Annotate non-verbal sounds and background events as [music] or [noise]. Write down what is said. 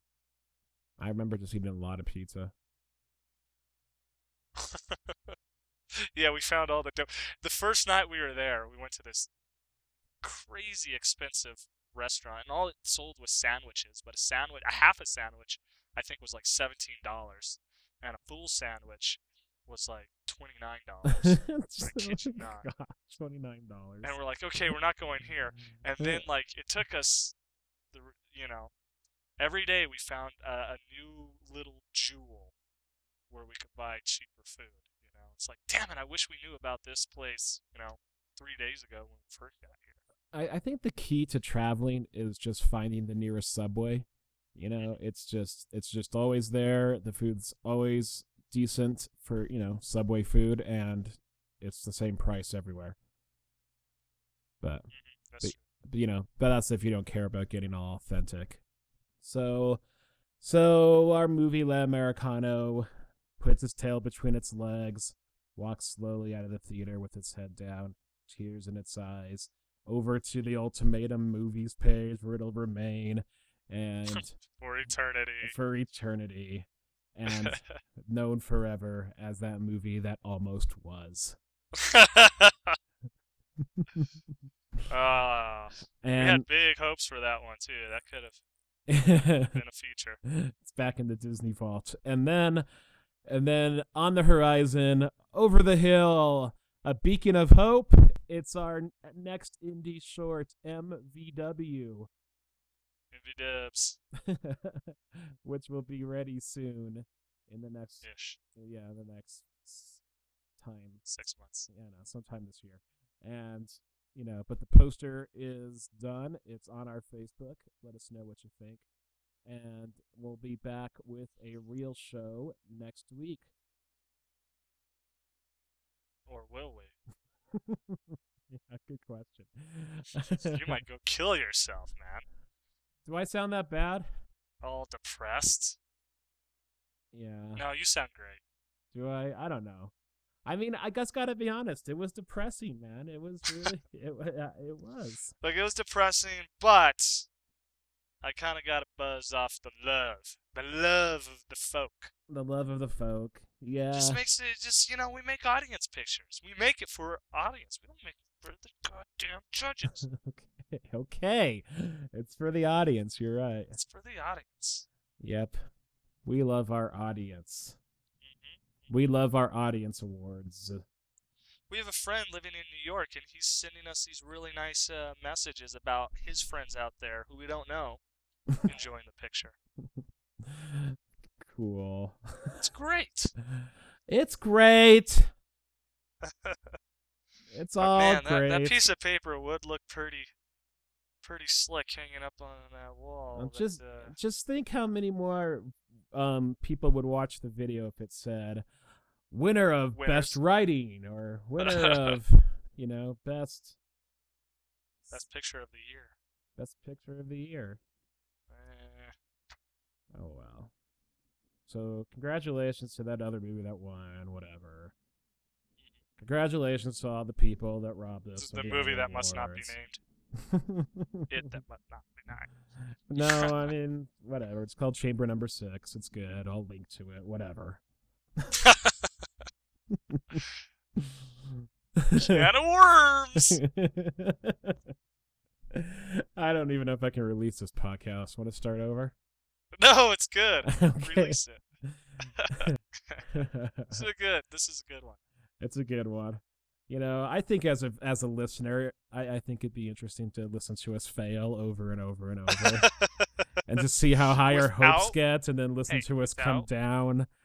I remember just eating a lot of pizza. yeah, we found all the dope. The first night we were there, we went to this crazy expensive restaurant, and all it sold was sandwiches. But a sandwich, a half a sandwich, I think was like seventeen dollars, and a full sandwich was like twenty nine dollars. [laughs] Just- Oh, kid you oh my [laughs] not. God, Twenty-nine dollars. and we're like, okay, we're not going here. And then like it took us, the r- you know, every day we found uh, a new little jewel where we could buy cheaper food. You know, it's like, damn it, I wish we knew about this place. You know, three days ago when we first got here. I, I think the key to traveling is just finding the nearest subway. You know, it's just it's just always there. The food's always decent for you know subway food, and it's the same price everywhere. But That's Wait. you know, but that's if you don't care about getting all authentic. So, so our movie La Americano puts its tail between its legs, walks slowly out of the theater with its head down, tears in its eyes, over to the ultimatum movies page where it'll remain and for eternity. for eternity and known forever as that movie that almost was. [laughs] Ah, we And had big hopes for that one too. That could have [laughs] been a feature. it's back in the Disney vault. And then and then on the horizon, over the hill, a beacon of hope. It's our n- next indie short, MVW, Envy dibs [laughs] which will be ready soon in the next ish. yeah, the next s- time. Six months. You know, sometime this year. And you know, but the poster is done. It's on our Facebook. Let us know what you think. And we'll be back with a real show next week. [laughs] Or will we? Yeah, good question. you might go kill yourself, man. [laughs] Do I sound that bad? All depressed. Yeah. No, you sound great. Do I? I don't know. I mean, I guess gotta be honest. It was depressing, man. It was really. [laughs] it wa- uh, it was. Like it was depressing, but I kind of got a buzz off the love, the love of the folk. The love of the folk. Yeah. just makes it just you know we make audience pictures. We make it for our audience. We don't make it for the goddamn [laughs] judges. okay. Okay. It's for the audience. You're right. it's for the audience. Yep. We love our audience. hmm We love our audience awards. [laughs] we have a friend living in New York, and he's sending us these really nice uh, messages about his friends out there who we don't know enjoying the picture. cool. [laughs] It's great. It's [laughs] great. It's But all Uh, man, that, great. that piece of paper would look pretty, pretty slick hanging up on that wall. Um, but, just uh, just think how many more um people would watch the video if it said winner of best Winners. writing or winner [laughs] of you know best best picture of the year. best picture of the year. Eh, Oh well. So congratulations to that other movie that won, whatever. Congratulations to all the people that robbed us. This is of the movie that must not be awards. named. [laughs] It that must not be named. [laughs] no, I mean whatever. It's called Chamber Number Six. It's good. I'll link to it. [laughs] Whatever. [laughs] Can of worms. I don't even know if I can release this podcast. Want to start over? [laughs] No, it's good. Okay. Release it. [laughs] This is a good. This is a good one. It's a good one. You know, I think as a as a listener, I, I think it'd be interesting to listen to us fail over and over and [laughs] over, and just see how high our hopes Without- get, and then listen hey, to us come without- down.